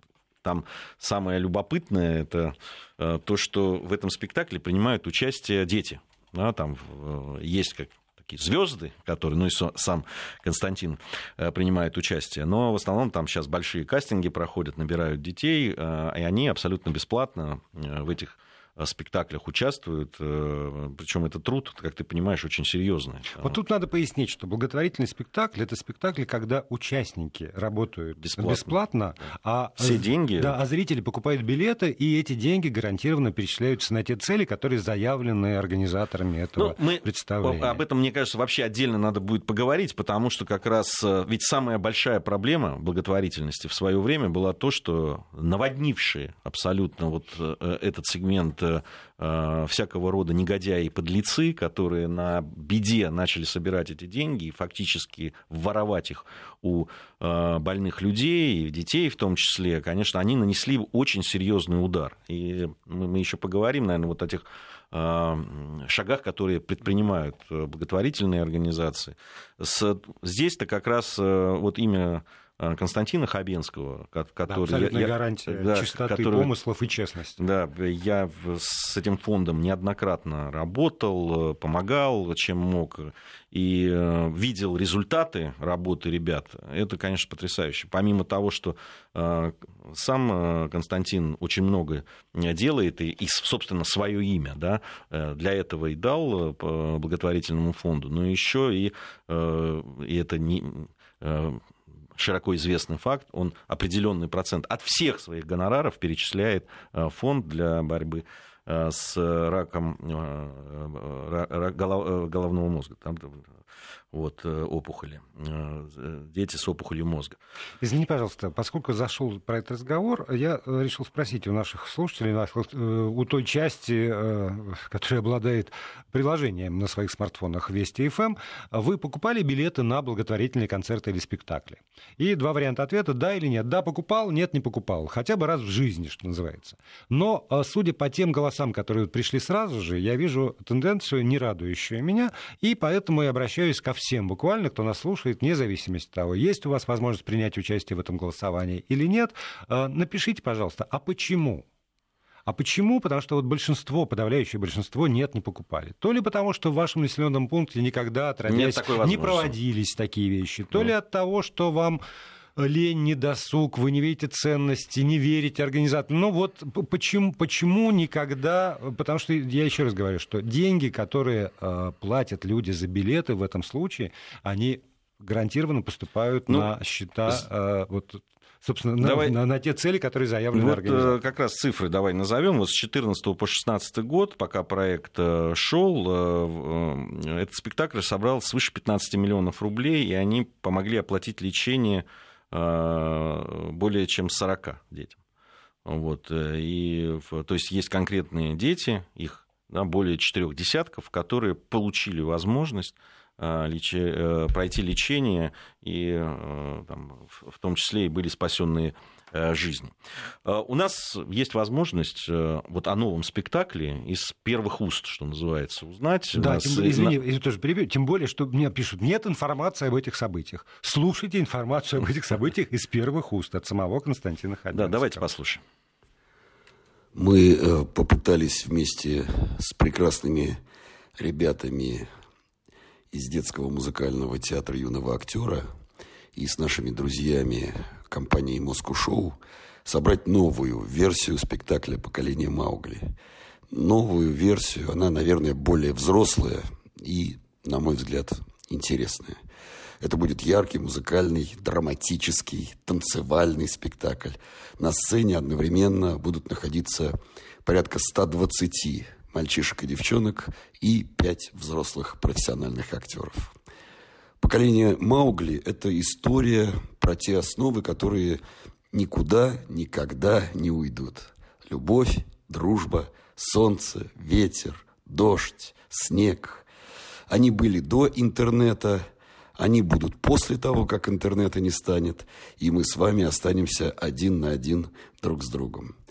Там самое любопытное это то, что в этом спектакле принимают участие дети. Да, там есть как такие звезды, которые, ну и сам Константин э, принимает участие, но в основном там сейчас большие кастинги проходят, набирают детей, э, и они абсолютно бесплатно э, в этих спектаклях участвуют. Э, Причем это труд, как ты понимаешь, очень серьезный. Вот тут надо пояснить, что благотворительный спектакль это спектакль, когда участники работают бесплатно, бесплатно а все деньги. Да, а зрители покупают билеты, и эти деньги гарантированно перечисляются на те цели, которые заявлены организаторами этого ну, мы представления. Об этом, мне кажется, вообще отдельно надо будет поговорить, потому что как раз э, ведь самая большая проблема благотворительности в свое время была то, что наводнившие абсолютно вот этот сегмент э, всякого рода негодяи и подлецы, которые на беде начали собирать эти деньги и фактически воровать их у э, больных людей, и детей в том числе, конечно, они нанесли очень серьезный удар. И мы, еще поговорим, наверное, вот о тех э, шагах, которые предпринимают благотворительные организации. Здесь-то как раз вот имя Константина Хабенского, который... Да, абсолютная я, гарантия да, чистоты который, помыслов и честности. Да, я с этим фондом неоднократно работал, э, помогал, чем мог, и э, видел результаты работы ребят. Это, конечно, потрясающе. Помимо того, что сам Константин очень много делает, и, и собственно, свое имя да, для этого и дал благотворительному фонду, но еще и, и это не широко известный факт, он определенный процент от всех своих гонораров перечисляет э, фонд для борьбы э, с раком э, головного мозга. Вот, э, опухоли, э, дети с опухолью мозга. Извини, пожалуйста, поскольку зашел про этот разговор, я э, решил спросить у наших слушателей, у той части, которая обладает приложением на своих смартфонах Вести ФМ, эм, вы покупали билеты на благотворительные концерты или спектакли? И два варианта ответа, да или нет. Да, покупал, нет, не покупал. Хотя бы раз в жизни, что называется. Но, судя по тем голосам, которые пришли сразу же, я вижу тенденцию, не радующую меня, и поэтому я обращаюсь ко всем всем буквально, кто нас слушает, вне зависимости от того, есть у вас возможность принять участие в этом голосовании или нет, э, напишите, пожалуйста, а почему? А почему? Потому что вот большинство, подавляющее большинство нет, не покупали. То ли потому, что в вашем населенном пункте никогда, отродясь, не проводились такие вещи, то ну. ли от того, что вам лень, недосуг, вы не видите ценности, не верите организаторам. Ну вот почему, почему никогда... Потому что я еще раз говорю, что деньги, которые э, платят люди за билеты в этом случае, они гарантированно поступают ну, на счета э, вот, собственно, давай... на, на, на те цели, которые заявлены вот организацией. как раз цифры давай назовем. Вот с 14 по 16 год, пока проект э, шел, э, этот спектакль собрал свыше 15 миллионов рублей, и они помогли оплатить лечение более чем 40 детям. Вот, и, то есть есть конкретные дети, их да, более четырех десятков, которые получили возможность Э, лечи, э, пройти лечение, и э, там, в том числе и были спасенные жизни. У нас есть возможность вот о новом спектакле из первых уст, что называется, узнать. Да, тем, извини, я тоже перебью. Тем более, что мне пишут, нет информации об этих событиях. Слушайте информацию об этих событиях из первых уст от самого Константина Хабенского. Да, давайте послушаем. Мы попытались вместе с прекрасными ребятами из детского музыкального театра юного актера и с нашими друзьями компании Москву Шоу собрать новую версию спектакля «Поколение Маугли». Новую версию, она, наверное, более взрослая и, на мой взгляд, интересная. Это будет яркий, музыкальный, драматический, танцевальный спектакль. На сцене одновременно будут находиться порядка 120 мальчишек и девчонок и пять взрослых профессиональных актеров. Поколение Маугли – это история про те основы, которые никуда, никогда не уйдут. Любовь, дружба, солнце, ветер, дождь, снег. Они были до интернета, они будут после того, как интернета не станет, и мы с вами останемся один на один друг с другом.